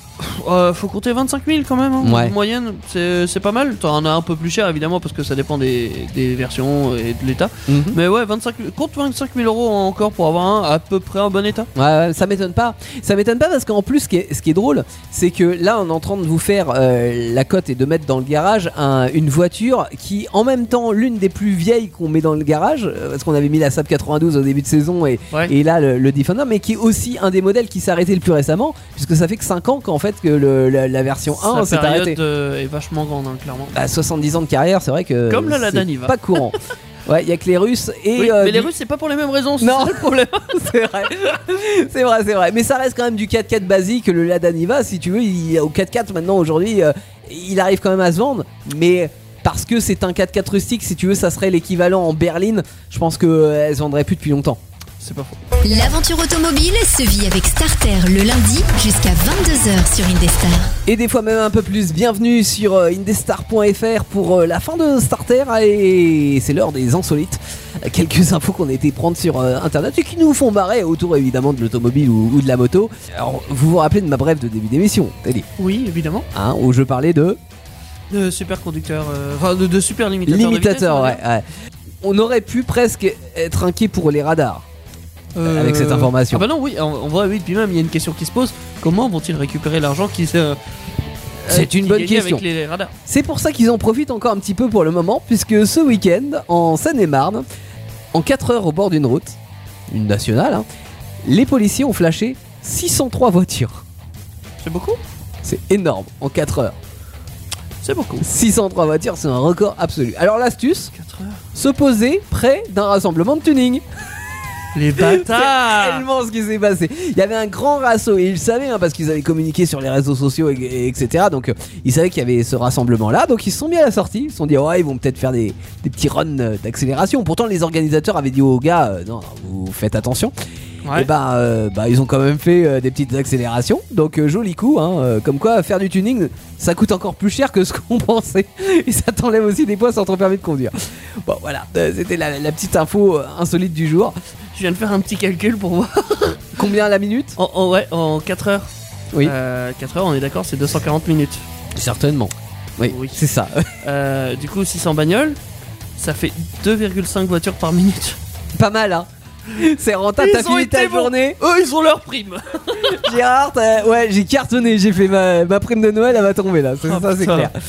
Euh, faut compter 25 000 quand même, hein, Ouais. en moyenne, c'est c'est pas mal. T'en as un peu plus cher évidemment parce que ça dépend des, des versions et de l'état. Mhm. Mais ouais, 25 000 compte 25 000 euros encore pour avoir un à peu près en bon état. Ouais, ouais, ça m'étonne pas. Ça m'étonne pas parce qu'en plus, ce qui est, ce qui est drôle, c'est que là, on est en train de vous faire euh, la cote et de mettre dans le garage un- une voiture qui, en même temps, l'une des plus vieilles qu'on met dans le garage, euh, parce qu'on avait mis la Saab 92 au début de saison et, Ouais. et là le, le Defender, mais qui est aussi un des modèles qui s'est arrêté le plus récemment, puisque ça fait que 5 ans qu'en fait que le- la, la version 1 s'est Sa arrêtée. période euh, est vachement grande, hein, clairement. Bah, 70 ans de carrière, c'est vrai que Comme la Lada c'est Niva. pas courant. Ouais, il y a que les Russes et Oui, euh, mais les du- Russes, c'est pas pour les mêmes raisons. c'est Non. ça le problème. c'est vrai. C'est vrai, c'est vrai. Mais ça reste quand même du 4x4 basique. Le Lada Niva, si tu veux, il, au 4x4 maintenant aujourd'hui, euh, il arrive quand même à se vendre. Mais parce que c'est un 4x4 rustique, si tu veux, ça serait l'équivalent en berline. Je pense qu'elles elles se vendraient plus depuis longtemps. C'est pas faux. L'aventure automobile se vit avec Starter le lundi jusqu'à 22h sur Indestar. Et des fois même un peu plus. Bienvenue sur euh, indestar.fr pour euh, la fin de Starter. Et c'est l'heure des insolites. Euh, Quelques infos qu'on a été prendre sur euh, internet et qui nous font barrer autour évidemment de l'automobile ou, ou de la moto. Alors, vous vous rappelez de ma brève de début d'émission, t'as dit, Oui, évidemment. hein, où je parlais de. De super conducteur, euh, enfin de, de super limitateur. de L'imitateur, vitesse, ouais, ouais. On aurait pu presque être inquiet pour les radars. on va dire. Avec cette information. Ah bah non, oui, en, en vrai, oui, puis même, il y a une question qui se pose comment vont-ils récupérer l'argent qu'ils. euh, C'est euh, une qu'ils bonne gagnaient question. Avec les radars. C'est pour ça qu'ils en profitent encore un petit peu pour le moment, puisque ce week-end, en Seine-et-Marne, en 4 heures au bord d'une route, une nationale, hein, les policiers ont flashé 603 voitures. C'est beaucoup C'est énorme, en 4 heures. C'est beaucoup. 603 voitures, c'est un record absolu. Alors l'astuce, 4 heures. se poser près d'un rassemblement de tuning. Les C'est bâtards tellement ce qui s'est passé. Il y avait un grand rasso et ils le savaient hein, parce qu'ils avaient communiqué sur les réseaux sociaux et, et- etc. Donc euh, ils savaient qu'il y avait ce rassemblement là. Donc ils se sont mis à la sortie. Ils se sont dit oh, ouais ils vont peut-être faire des, des petits runs euh, d'accélération. Pourtant les organisateurs avaient dit aux gars euh, non vous faites attention. Ouais. Et bah, euh, bah, ils ont quand même fait euh, des petites accélérations. Donc euh, joli coup. hein, euh, comme quoi faire du tuning ça coûte encore plus cher que ce qu'on pensait. Et ça t'enlève aussi des points sur ton permis de conduire. Bon voilà euh, c'était la, la petite info euh, insolite du jour. Je viens de faire un petit calcul pour voir. Combien à la minute En, en- Oh, ouais, en 4 heures. Oui. Euh, 4 heures, on est d'accord, c'est 240 minutes. Certainement. Oui, Oui. c'est ça. Euh, du coup, 600 bagnoles, ça fait 2,5 voitures par minute. Pas mal, hein C'est rentable, Ils t'as ont fini été ta bons. journée. Eux, ils ont leur prime Gérard, t'as- ouais, j'ai cartonné, j'ai fait ma, ma prime de Noël, elle va tomber là, c'est- Oh, ça c'est putain. clair.